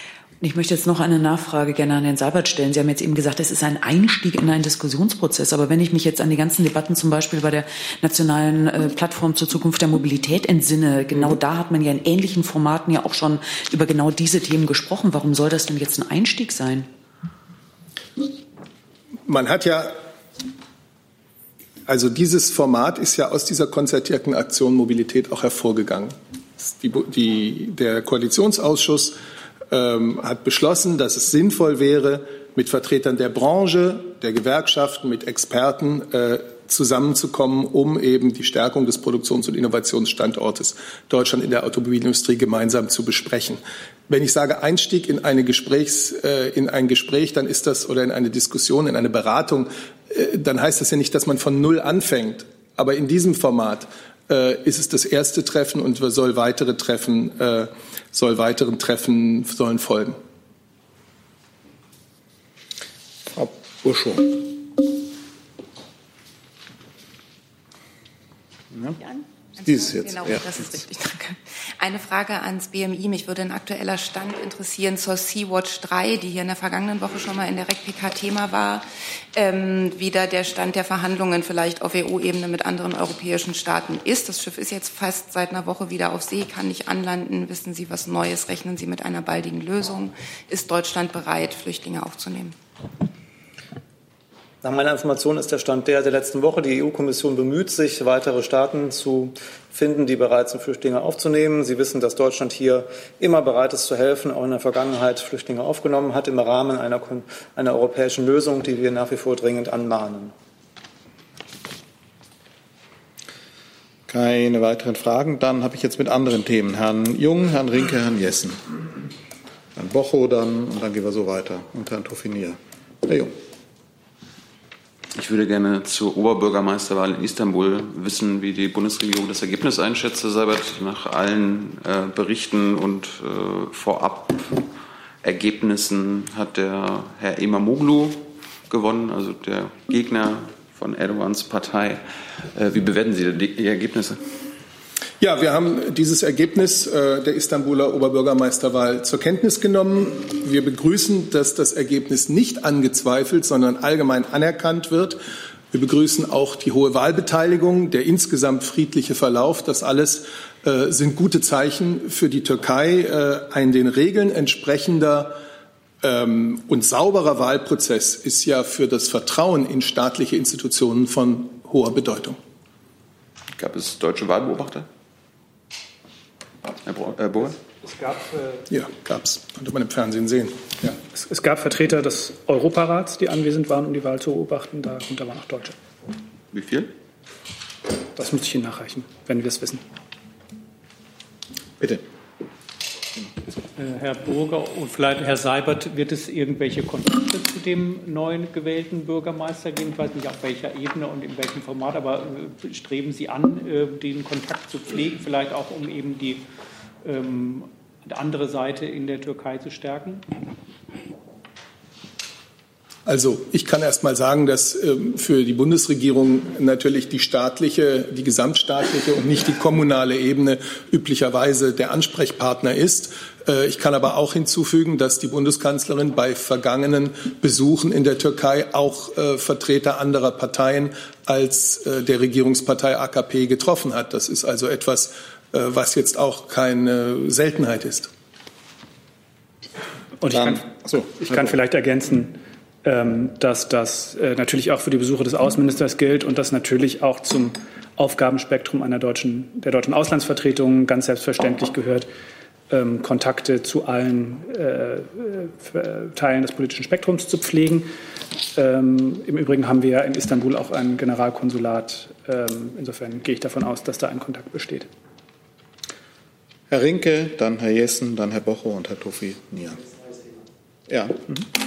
Ich möchte jetzt noch eine Nachfrage gerne an Herrn Seibert stellen. Sie haben jetzt eben gesagt, es ist ein Einstieg in einen Diskussionsprozess. Aber wenn ich mich jetzt an die ganzen Debatten zum Beispiel bei der nationalen äh, Plattform zur Zukunft der Mobilität entsinne, genau da hat man ja in ähnlichen Formaten ja auch schon über genau diese Themen gesprochen. Warum soll das denn jetzt ein Einstieg sein? Man hat ja also dieses Format ist ja aus dieser konzertierten Aktion Mobilität auch hervorgegangen. Die, die, der Koalitionsausschuss ähm, hat beschlossen, dass es sinnvoll wäre, mit Vertretern der Branche, der Gewerkschaften, mit Experten äh, zusammenzukommen, um eben die Stärkung des Produktions- und Innovationsstandortes Deutschland in der Automobilindustrie gemeinsam zu besprechen. Wenn ich sage Einstieg in, eine Gesprächs, äh, in ein Gespräch, dann ist das oder in eine Diskussion, in eine Beratung, äh, dann heißt das ja nicht, dass man von Null anfängt. Aber in diesem Format äh, ist es das erste Treffen und soll weitere Treffen, äh, soll weiteren Treffen sollen folgen. Frau Buschow. Ja. Dieses jetzt. Genau, ja. das ist richtig. Danke. Eine Frage ans BMI. Mich würde ein aktueller Stand interessieren zur Sea-Watch 3, die hier in der vergangenen Woche schon mal in der RECPK Thema war. Ähm, wie da der Stand der Verhandlungen vielleicht auf EU-Ebene mit anderen europäischen Staaten ist. Das Schiff ist jetzt fast seit einer Woche wieder auf See, kann nicht anlanden. Wissen Sie was Neues? Rechnen Sie mit einer baldigen Lösung? Ist Deutschland bereit, Flüchtlinge aufzunehmen? Nach meiner Information ist der Stand der der letzten Woche. Die EU-Kommission bemüht sich, weitere Staaten zu finden, die bereit sind, Flüchtlinge aufzunehmen. Sie wissen, dass Deutschland hier immer bereit ist zu helfen, auch in der Vergangenheit Flüchtlinge aufgenommen hat, im Rahmen einer, einer europäischen Lösung, die wir nach wie vor dringend anmahnen. Keine weiteren Fragen. Dann habe ich jetzt mit anderen Themen Herrn Jung, Herrn Rinke, Herrn Jessen. Herrn Bocho dann und dann gehen wir so weiter. Und Herrn Toffinier. Herr Jung. Ich würde gerne zur Oberbürgermeisterwahl in Istanbul wissen, wie die Bundesregierung das Ergebnis einschätzt, Herr Seibert, nach allen äh, Berichten und äh, Vorab-Ergebnissen hat der Herr Imamoglu gewonnen, also der Gegner von Erdogans Partei. Äh, wie bewerten Sie die Ergebnisse? Ja, wir haben dieses Ergebnis äh, der Istanbuler Oberbürgermeisterwahl zur Kenntnis genommen. Wir begrüßen, dass das Ergebnis nicht angezweifelt, sondern allgemein anerkannt wird. Wir begrüßen auch die hohe Wahlbeteiligung, der insgesamt friedliche Verlauf. Das alles äh, sind gute Zeichen für die Türkei. Äh, ein den Regeln entsprechender ähm, und sauberer Wahlprozess ist ja für das Vertrauen in staatliche Institutionen von hoher Bedeutung. Gab es deutsche Wahlbeobachter? Herr Bohr? Es gab, äh, ja, gab es. Konnte man im Fernsehen sehen. Ja. Es, es, gab Vertreter des Europarats, die anwesend waren, um die Wahl zu beobachten. Darunter waren auch Deutsche. Wie viel? Das muss ich Ihnen nachreichen, wenn wir es wissen. Bitte. Äh, Herr Burger und vielleicht Herr Seibert, wird es irgendwelche Kontakte zu dem neuen gewählten Bürgermeister geben? Ich weiß nicht, auf welcher Ebene und in welchem Format, aber äh, streben Sie an, äh, den Kontakt zu pflegen, vielleicht auch um eben die ähm, andere Seite in der Türkei zu stärken? Also ich kann erst mal sagen, dass ähm, für die Bundesregierung natürlich die staatliche, die gesamtstaatliche und nicht die kommunale Ebene üblicherweise der Ansprechpartner ist. Äh, ich kann aber auch hinzufügen, dass die Bundeskanzlerin bei vergangenen Besuchen in der Türkei auch äh, Vertreter anderer Parteien als äh, der Regierungspartei AKP getroffen hat. Das ist also etwas, was jetzt auch keine Seltenheit ist. Und ich kann, so, ich kann vielleicht ergänzen, ähm, dass das natürlich auch für die Besuche des Außenministers gilt und das natürlich auch zum Aufgabenspektrum einer deutschen, der deutschen Auslandsvertretung ganz selbstverständlich gehört, ähm, Kontakte zu allen äh, Teilen des politischen Spektrums zu pflegen. Ähm, Im Übrigen haben wir in Istanbul auch ein Generalkonsulat. insofern gehe ich davon aus, dass da ein Kontakt besteht. Herr Rinke, dann Herr Jessen, dann Herr Bocho und Herr Tofi Nia. Ja. Mhm.